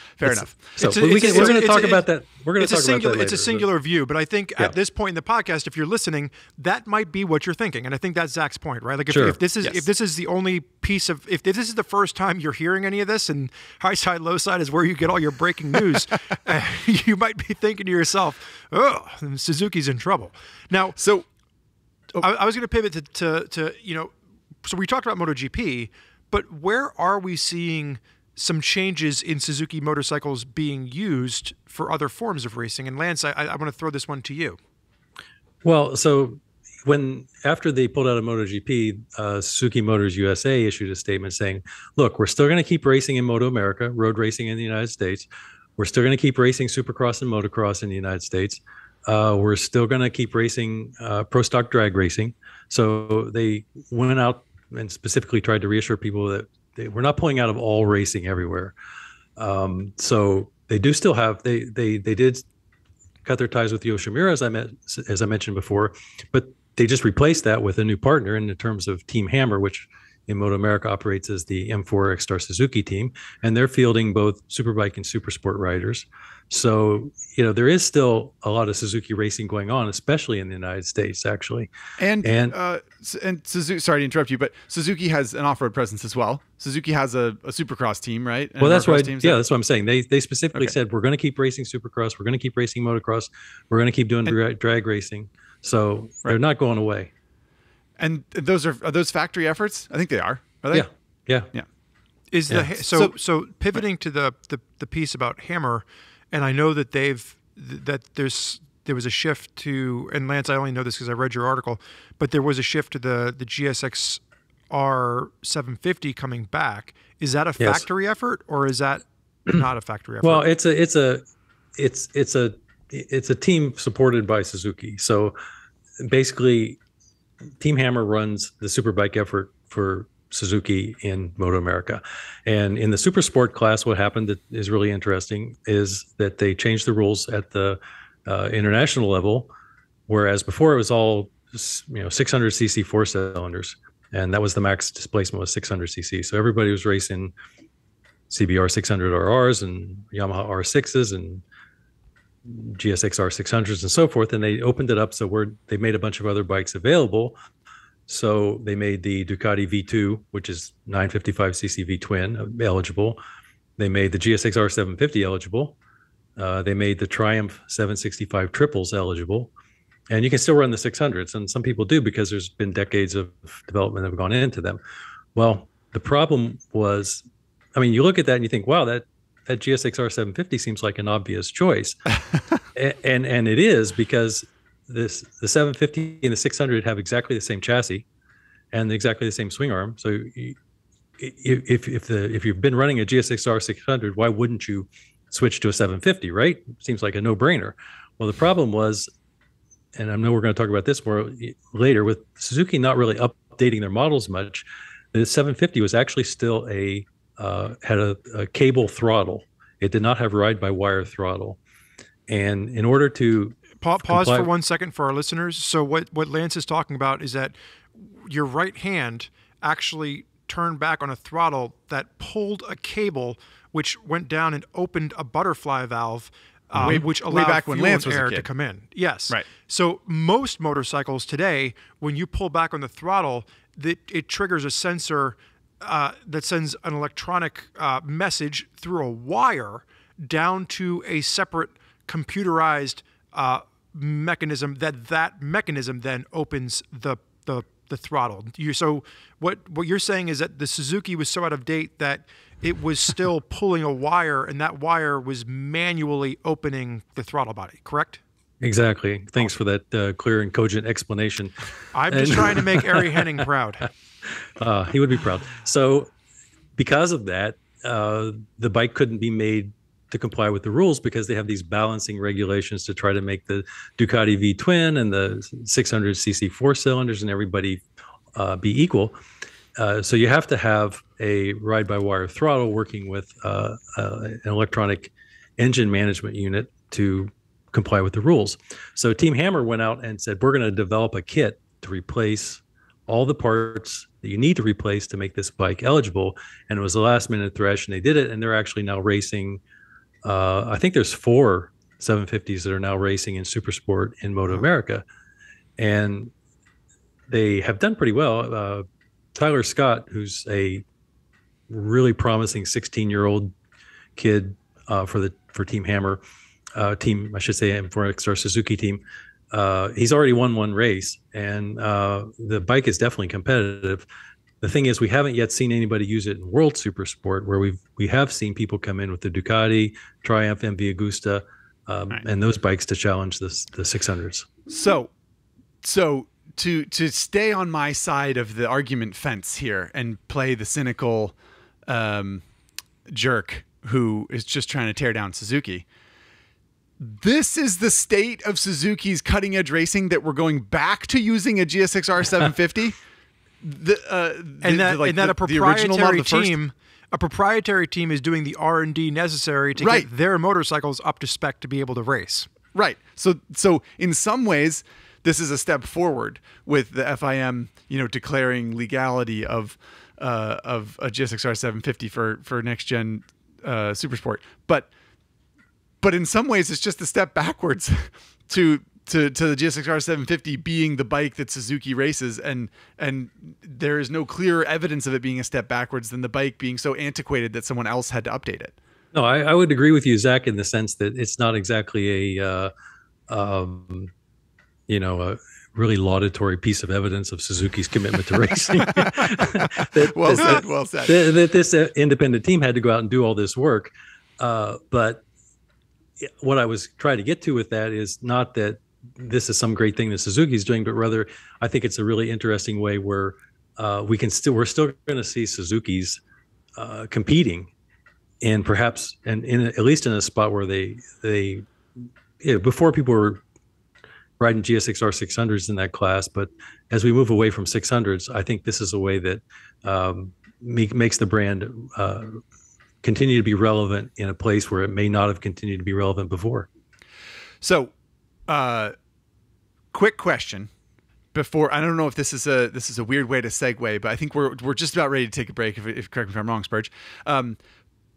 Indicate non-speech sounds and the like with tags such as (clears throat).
fair it's, enough so a, we can, we're going to talk about that we're going to talk singular, about that it's a singular view but i think yeah. at this point in the podcast if you're listening that might be what you're thinking and i think that's zack's point right like if, sure. if this is yes. if this is the only piece of if this is the first time you're hearing any of this and high side low side is where you get all your breaking news uh, (laughs) you might be thinking to yourself oh suzuki's in trouble now so oh. I, I was going to pivot to, to to you know so we talked about MotoGP, but where are we seeing some changes in Suzuki motorcycles being used for other forms of racing? And Lance, I, I want to throw this one to you. Well, so when after they pulled out of MotoGP, uh, Suzuki Motors USA issued a statement saying, "Look, we're still going to keep racing in Moto America, road racing in the United States. We're still going to keep racing Supercross and Motocross in the United States. Uh, we're still going to keep racing uh, pro stock drag racing." So they went out and specifically tried to reassure people that they, we're not pulling out of all racing everywhere. Um, so they do still have they they they did cut their ties with Yoshimura as I met, as I mentioned before, but they just replaced that with a new partner in terms of Team Hammer, which Moto America operates as the M4 ECSTAR Suzuki team, and they're fielding both Superbike and Supersport riders. So, you know, there is still a lot of Suzuki racing going on, especially in the United States, actually. And and uh, and Suzuki. Sorry to interrupt you, but Suzuki has an off-road presence as well. Suzuki has a, a Supercross team, right? And well, that's right. Yeah, that's what I'm saying. They they specifically okay. said we're going to keep racing Supercross, we're going to keep racing motocross, we're going to keep doing and, drag racing. So right. they're not going away. And those are are those factory efforts? I think they are. Are they? Yeah. Yeah. Yeah. Is yeah. the so, so so pivoting right. to the, the the piece about Hammer and I know that they've that there's there was a shift to and Lance I only know this because I read your article but there was a shift to the the GSX R 750 coming back is that a yes. factory effort or is that (clears throat) not a factory effort well it's a it's a it's it's a it's a team supported by Suzuki so basically Team Hammer runs the superbike effort for Suzuki in Moto America. And in the super sport class, what happened that is really interesting is that they changed the rules at the uh, international level, whereas before it was all you know 600 cc four cylinders. and that was the max displacement was 600 cc. So everybody was racing CBR 600 RRs and Yamaha R6s and GSX R600s and so forth. And they opened it up so we're, they made a bunch of other bikes available. So they made the Ducati V2, which is 955cc V twin uh, eligible. They made the GSX R750 eligible. Uh, they made the Triumph 765 triples eligible. And you can still run the 600s. And some people do because there's been decades of development that have gone into them. Well, the problem was, I mean, you look at that and you think, wow, that that GSX R750 seems like an obvious choice, (laughs) and and it is because this the 750 and the 600 have exactly the same chassis and exactly the same swing arm. So if if the if you've been running a GSX R600, why wouldn't you switch to a 750? Right? Seems like a no brainer. Well, the problem was, and I know we're going to talk about this more later, with Suzuki not really updating their models much. The 750 was actually still a uh, had a, a, cable throttle. It did not have ride by wire throttle. And in order to pa- pause comply- for one second for our listeners. So what what Lance is talking about is that your right hand actually turned back on a throttle that pulled a cable which went down and opened a butterfly valve um, way, which allowed way back when Lance was air to come in. Yes. Right. So most motorcycles today, when you pull back on the throttle, that it triggers a sensor uh, that sends an electronic uh, message through a wire down to a separate computerized uh, mechanism. That that mechanism then opens the the the throttle. You, so what what you're saying is that the Suzuki was so out of date that it was (laughs) still pulling a wire, and that wire was manually opening the throttle body. Correct? Exactly. Thanks for that uh, clear and cogent explanation. I'm and just trying to make Ari (laughs) Henning proud. Uh, he would be proud. So, because of that, uh, the bike couldn't be made to comply with the rules because they have these balancing regulations to try to make the Ducati V twin and the 600cc four cylinders and everybody uh, be equal. Uh, so you have to have a ride-by-wire throttle working with uh, uh, an electronic engine management unit to comply with the rules. So Team Hammer went out and said, "We're going to develop a kit to replace all the parts that you need to replace to make this bike eligible." And it was a last-minute thresh, and they did it, and they're actually now racing uh, I think there's four 750s that are now racing in Super Sport in MotoAmerica, and they have done pretty well. Uh, Tyler Scott, who's a really promising 16 year old kid uh, for the for Team Hammer, uh, team I should say and for our Suzuki team. Uh, he's already won one race, and uh, the bike is definitely competitive the thing is we haven't yet seen anybody use it in world super sport where we've we have seen people come in with the ducati triumph mv agusta um, right. and those bikes to challenge this the 600s so so to to stay on my side of the argument fence here and play the cynical um, jerk who is just trying to tear down suzuki this is the state of Suzuki's cutting edge racing that we're going back to using a GSX R 750 (laughs) the, uh, and that, like and that the, a proprietary team a proprietary team is doing the r&d necessary to right. get their motorcycles up to spec to be able to race. Right. So so in some ways this is a step forward with the fim you know declaring legality of uh, of a gsxr 750 for for next gen uh, supersport. But but in some ways it's just a step backwards (laughs) to to to the GSXR 750 being the bike that Suzuki races, and and there is no clearer evidence of it being a step backwards than the bike being so antiquated that someone else had to update it. No, I, I would agree with you, Zack, in the sense that it's not exactly a, uh, um, you know, a really laudatory piece of evidence of Suzuki's commitment to racing. (laughs) (laughs) that, well that, said. Well said. That, that, this uh, independent team had to go out and do all this work, uh, but what I was trying to get to with that is not that this is some great thing that Suzuki's doing, but rather I think it's a really interesting way where uh, we can still we're still going to see Suzuki's uh, competing, and perhaps and in at least in a spot where they they you know, before people were riding GSXR 600s in that class, but as we move away from 600s, I think this is a way that um, make, makes the brand uh, continue to be relevant in a place where it may not have continued to be relevant before. So uh, quick question before I don't know if this is a this is a weird way to segue, but I think we're we're just about ready to take a break. If, if correct me if I'm wrong, Spurge. Um,